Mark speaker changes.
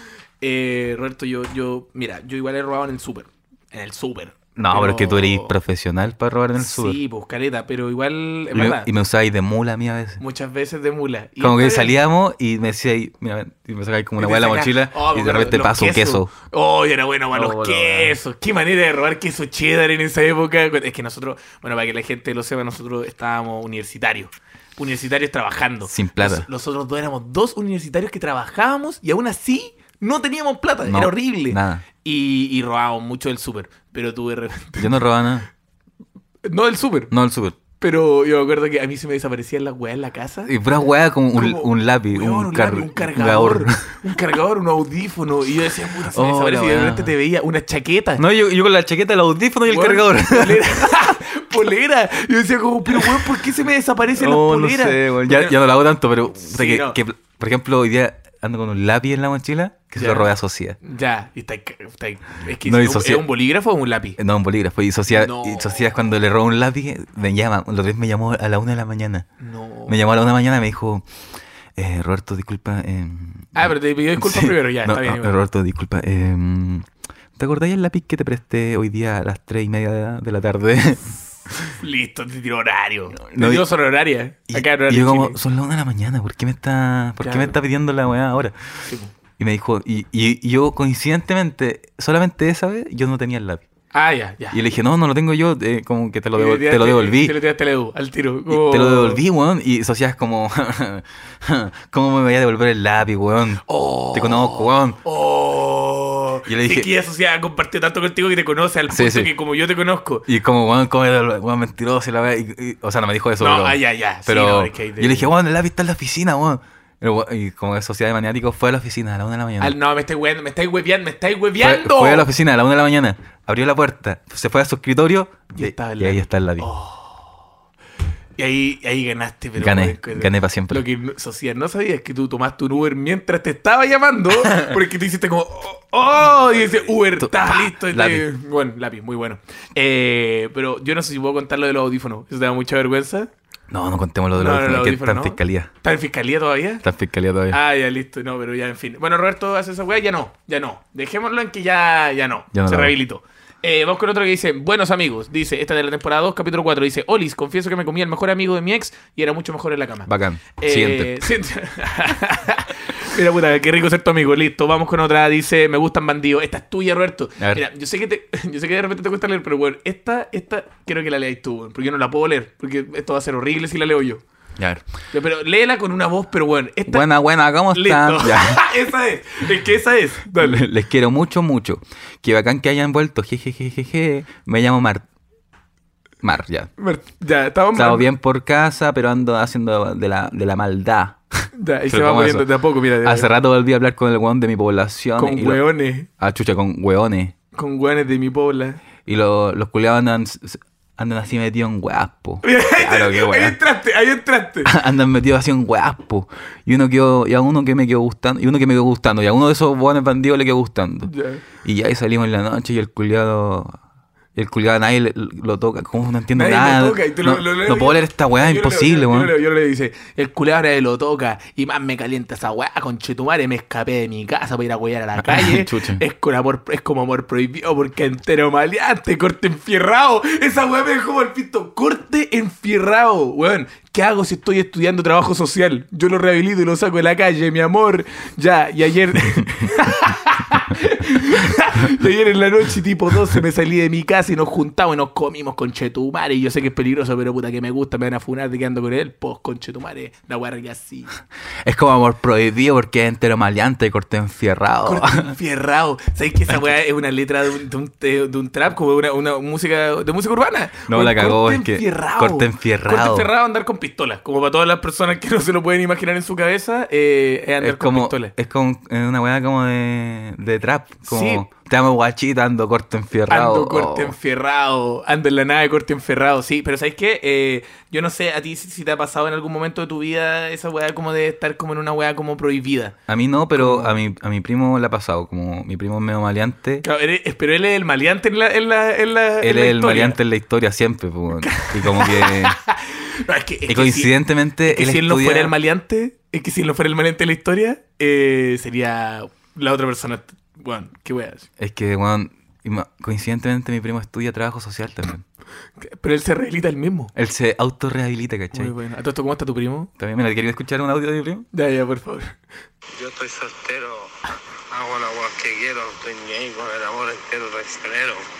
Speaker 1: Eh, Roberto, yo, yo, mira, yo igual he robado en el súper. En el súper.
Speaker 2: No, pero, es que tú eres profesional para robar en el sur.
Speaker 1: Sí, pues careta, pero igual, es
Speaker 2: Y me,
Speaker 1: verdad,
Speaker 2: y me usabais de mula a mí a veces.
Speaker 1: muchas veces de mula. Y
Speaker 2: Como que
Speaker 1: esta-
Speaker 2: salíamos y me decíais, mira, ven", y me sacáis como una
Speaker 1: te
Speaker 2: weá de la
Speaker 1: saca-
Speaker 2: mochila
Speaker 1: Oh,
Speaker 2: y
Speaker 1: me
Speaker 2: de
Speaker 1: acuerdo,
Speaker 2: repente
Speaker 1: los
Speaker 2: paso un queso.
Speaker 1: Oh, y era bueno para
Speaker 2: Oh,
Speaker 1: los
Speaker 2: la weá.
Speaker 1: quesos. Qué manera de robar queso cheddar en esa época. Es que nosotros, bueno, para que la gente lo sepa, nosotros estábamos universitarios. Universitarios trabajando.
Speaker 2: Sin plata.
Speaker 1: Nos- nosotros dos éramos dos universitarios que trabajábamos y aún así no teníamos plata.
Speaker 2: No,
Speaker 1: era horrible.
Speaker 2: Nada.
Speaker 1: Y, y robábamos mucho del súper. Pero tuve re-
Speaker 2: Yo no robaba nada.
Speaker 1: No del súper.
Speaker 2: No, el súper.
Speaker 1: Pero yo me acuerdo que a mí se me desaparecían las weas en la casa.
Speaker 2: Y pura weá como un,
Speaker 1: Como,
Speaker 2: un lápiz,
Speaker 1: weón,
Speaker 2: un,
Speaker 1: un,
Speaker 2: car-
Speaker 1: lápiz, un cargador, un cargador, un audífono. Y yo decía, puta, se me
Speaker 2: Oh, la
Speaker 1: desaparece. Y de
Speaker 2: weá.
Speaker 1: repente te veía una chaqueta.
Speaker 2: No, yo, yo con la chaqueta, el audífono y el
Speaker 1: weón,
Speaker 2: cargador.
Speaker 1: Polera. polera. Y yo decía, como, pero weón, ¿por qué se me desaparecen
Speaker 2: Oh,
Speaker 1: las
Speaker 2: no
Speaker 1: poleras?
Speaker 2: sé, weón.
Speaker 1: Porque-
Speaker 2: Ya, ya no lo hago tanto, pero. o sea,
Speaker 1: Sí,
Speaker 2: que,
Speaker 1: no.
Speaker 2: que, por ejemplo, hoy día ando con un lápiz en la mochila que se
Speaker 1: Ya.
Speaker 2: lo robé a Socia.
Speaker 1: Ya, y está, está- es que
Speaker 2: No, Eh, y
Speaker 1: es, un-
Speaker 2: socia-
Speaker 1: ¿es un bolígrafo o un lápiz.
Speaker 2: No, un bolígrafo. Y Socia,
Speaker 1: No.
Speaker 2: y Socia es cuando le robo un lápiz, me llama. Los tres me llamó a la una de la mañana.
Speaker 1: No.
Speaker 2: Me llamó a la una de la mañana y me dijo, eh, Roberto, disculpa. eh,
Speaker 1: Ah, pero te pidió disculpas
Speaker 2: Sí.
Speaker 1: primero, ya,
Speaker 2: No,
Speaker 1: está bien.
Speaker 2: no,
Speaker 1: igual.
Speaker 2: Roberto, disculpa. eh, ¿Te acordáis el lápiz que te presté hoy día a las tres y media de la- de la tarde?
Speaker 1: Listo, te tiró horario.
Speaker 2: No,
Speaker 1: te tiró
Speaker 2: y-
Speaker 1: sobre horaria.
Speaker 2: Y,
Speaker 1: Acá en
Speaker 2: y
Speaker 1: horario
Speaker 2: yo
Speaker 1: Chile.
Speaker 2: como, son las una de la mañana, ¿por qué me está, por qué me
Speaker 1: Claro.
Speaker 2: está pidiendo la weá ahora?
Speaker 1: Sí, po.
Speaker 2: Y me dijo, y, y- y yo coincidentemente, solamente esa vez yo no tenía el lápiz.
Speaker 1: Ah, ya, ya.
Speaker 2: Y le dije, no, no lo tengo yo, eh, como que te lo,
Speaker 1: Y
Speaker 2: devo-
Speaker 1: le
Speaker 2: te lo
Speaker 1: tiraste-
Speaker 2: devolví.
Speaker 1: Te lo tiraste a la edu, al tiro.
Speaker 2: Y Te
Speaker 1: como-
Speaker 2: lo devolví, weón. Y Socias es como, ¿cómo me voy a devolver el lápiz, weón?
Speaker 1: Oh.
Speaker 2: Te conozco, weón.
Speaker 1: Oh,
Speaker 2: Yo le dije-
Speaker 1: Es que ya sociedad compartió tanto contigo que te conoce al
Speaker 2: Sí,
Speaker 1: punto
Speaker 2: sí.
Speaker 1: que como yo te conozco.
Speaker 2: Y como, weón, ¿cómo me voy a devolver? Weón, mentiroso y la weá. Y- y- O sea, no me dijo eso,
Speaker 1: no,
Speaker 2: pero...
Speaker 1: ah, ya, ya. Sí,
Speaker 2: Pero
Speaker 1: no, es que hay de-
Speaker 2: yo le dije, weón, el lápiz está en la oficina, weón. Pero, we- y como de sociedad de maniáticos, fue a la oficina a la una de la mañana.
Speaker 1: Al- no, me estáis hueando, me estáis hueveando, me estáis
Speaker 2: fue,
Speaker 1: hueveando.
Speaker 2: fue a la oficina a la una de la mañana, abrió la puerta, se fue a su escritorio
Speaker 1: Y
Speaker 2: y,
Speaker 1: estaba el
Speaker 2: y ahí
Speaker 1: Lavi.
Speaker 2: está el labio.
Speaker 1: Y ahí, y ahí ganaste, pero.
Speaker 2: Gané,
Speaker 1: pero-
Speaker 2: gané para siempre.
Speaker 1: Lo que no- Sociedad no sabía es que tú tomaste un Uber mientras te estaba llamando, porque te hiciste como. ¡Oh! oh", y dice Uber,
Speaker 2: Tú,
Speaker 1: está
Speaker 2: pa,
Speaker 1: listo. y te-
Speaker 2: lápiz.
Speaker 1: Bueno, lápiz, muy bueno. Eh, pero yo no sé si puedo contar lo de los audífonos. Eso te da mucha vergüenza.
Speaker 2: No, no contemos lo de
Speaker 1: No,
Speaker 2: los
Speaker 1: no,
Speaker 2: audífonos,
Speaker 1: los
Speaker 2: que
Speaker 1: audífonos
Speaker 2: está en
Speaker 1: no.
Speaker 2: fiscalía.
Speaker 1: ¿Está en fiscalía todavía?
Speaker 2: Está en fiscalía todavía.
Speaker 1: Ah, ya listo, no, pero ya, en fin. Bueno, Roberto hace esa weá, ya no, ya no. Dejémoslo en que ya, ya no.
Speaker 2: Ya no
Speaker 1: se
Speaker 2: la hago.
Speaker 1: rehabilitó. Eh, vamos con otro que dice, buenos amigos. Dice, esta de la temporada 2, capítulo 4. Dice, Olis, confieso que me comí al mejor amigo de mi ex y era mucho mejor en la cama.
Speaker 2: Bacán.
Speaker 1: Eh,
Speaker 2: Siguiente.
Speaker 1: siento- Mira, puta, qué rico ser tu amigo. Listo, vamos con otra. Dice, me gustan bandidos. Esta es tuya, Roberto.
Speaker 2: A ver.
Speaker 1: Mira, yo sé que te- yo sé que de repente te cuesta leer, pero bueno, esta, esta quiero que la leáis tú, weón, porque yo no la puedo leer, porque esto va a ser horrible si la leo yo.
Speaker 2: Ya, a ver.
Speaker 1: Pero léela con una voz, pero bueno, esta
Speaker 2: Buena, buena, ¿cómo están?
Speaker 1: Listo.
Speaker 2: Ya.
Speaker 1: esa es. Es que esa es. Dale.
Speaker 2: Les quiero mucho, mucho. Que bacán que hayan vuelto. Jejejejeje. Me llamo Mar. Mar, ya.
Speaker 1: Mer- Ya, estábamos.
Speaker 2: Estaba bien por casa, pero ando haciendo de la, de la maldad.
Speaker 1: Ya, y se
Speaker 2: Pero
Speaker 1: va
Speaker 2: ¿cómo
Speaker 1: poniendo
Speaker 2: eso?
Speaker 1: de a poco, mira. de-
Speaker 2: Hace rato volví a hablar con el weón de mi población.
Speaker 1: con
Speaker 2: y lo-
Speaker 1: hueones.
Speaker 2: Ah, chucha, con hueones.
Speaker 1: Con hueones de mi pobla.
Speaker 2: Y lo- los culiados andan, andan así metidos en guaspo. Claro, qué
Speaker 1: ahí
Speaker 2: weón.
Speaker 1: entraste, ahí entraste.
Speaker 2: andan metidos así en guaspo. Y uno quedó, y a uno que me quedó gustando, y uno que me quedó gustando, y a uno de esos buenos bandidos le quedó gustando.
Speaker 1: Ya.
Speaker 2: Y ya ahí salimos en la noche y el culiado. El culiado nadie le- lo toca. ¿Cómo no entiendo
Speaker 1: Nadie
Speaker 2: nada?
Speaker 1: lo toca. y tú
Speaker 2: no,
Speaker 1: lo- lo- lo-
Speaker 2: no puedo leer esta weá, es
Speaker 1: Yo lo leo, yo
Speaker 2: imposible,
Speaker 1: lo
Speaker 2: weón.
Speaker 1: leo, Yo le dice, el culé ahora lo toca y más me calienta esa weá con chetumare. Me escapé de mi casa para ir a huear a la calle.
Speaker 2: Chucha.
Speaker 1: es, con amor, es como amor prohibido porque entero maleante, corte enfierrado. Esa weá me dejó mal pito. Corte enfierrado, weón. ¿Qué hago si estoy estudiando trabajo social? Yo lo rehabilito y lo saco de la calle, mi amor. Ya, y ayer. Y ayer en la noche, tipo 12, me salí de mi casa y nos juntamos y nos comimos con Chetumare. Y yo sé que es peligroso, pero puta que me gusta, me van a funar de que ando con él. Pues con Chetumare, la guardia así.
Speaker 2: Es como amor prohibido porque es entero maleante y corte enfierrado.
Speaker 1: Corte fierrado. ¿Sabéis que esa weá es una letra de un, de un- de- de un trap, como una, una música de música urbana?
Speaker 2: No,
Speaker 1: Weón,
Speaker 2: la cagó,
Speaker 1: corte
Speaker 2: es que-
Speaker 1: enfierrao.
Speaker 2: corte enfierrao.
Speaker 1: Corte enfierrao, andar con pistolas. Como para todas las personas que no se lo pueden imaginar en su cabeza, eh, es andar
Speaker 2: Es
Speaker 1: con
Speaker 2: como,
Speaker 1: pistolas.
Speaker 2: es como es una weá como de, de trap. Como
Speaker 1: Sí.
Speaker 2: te amo guachita, ando corte enfierrado.
Speaker 1: Ando corte
Speaker 2: Oh.
Speaker 1: enferrado, ando en la nave corte enferrado, sí, pero ¿sabes qué? Eh, yo no sé a ti si, si te ha pasado en algún momento de tu vida esa weá como de estar como en una weá como prohibida.
Speaker 2: A mí no, pero
Speaker 1: Como-
Speaker 2: a mi, a mi primo le ha pasado. Como mi primo es medio maleante.
Speaker 1: Claro, eres- pero él es el maleante en la... En la, en la en
Speaker 2: Él
Speaker 1: la
Speaker 2: es el
Speaker 1: historia.
Speaker 2: maleante en la historia siempre, pues, weón. Y como que.
Speaker 1: No, es que, es
Speaker 2: y
Speaker 1: que
Speaker 2: coincidentemente.
Speaker 1: si, es que si él no
Speaker 2: estudia-
Speaker 1: fuera el maleante, es que si él no fuera el maleante en la historia, eh, sería la otra persona. Bueno, qué weá.
Speaker 2: Es que, weón, ima- coincidentemente mi primo estudia trabajo social también.
Speaker 1: Pero él se rehabilita él mismo.
Speaker 2: Él se autorrehabilita,
Speaker 1: Muy
Speaker 2: ¿cachai?
Speaker 1: bueno. ¿A todo esto cómo está tu primo?
Speaker 2: También, mira, ¿quería escuchar un audio de mi primo?
Speaker 1: Ya, ya, por favor.
Speaker 3: Yo estoy soltero, hago la agua que quiero, no estoy ni ahí con el amor entero traicionero.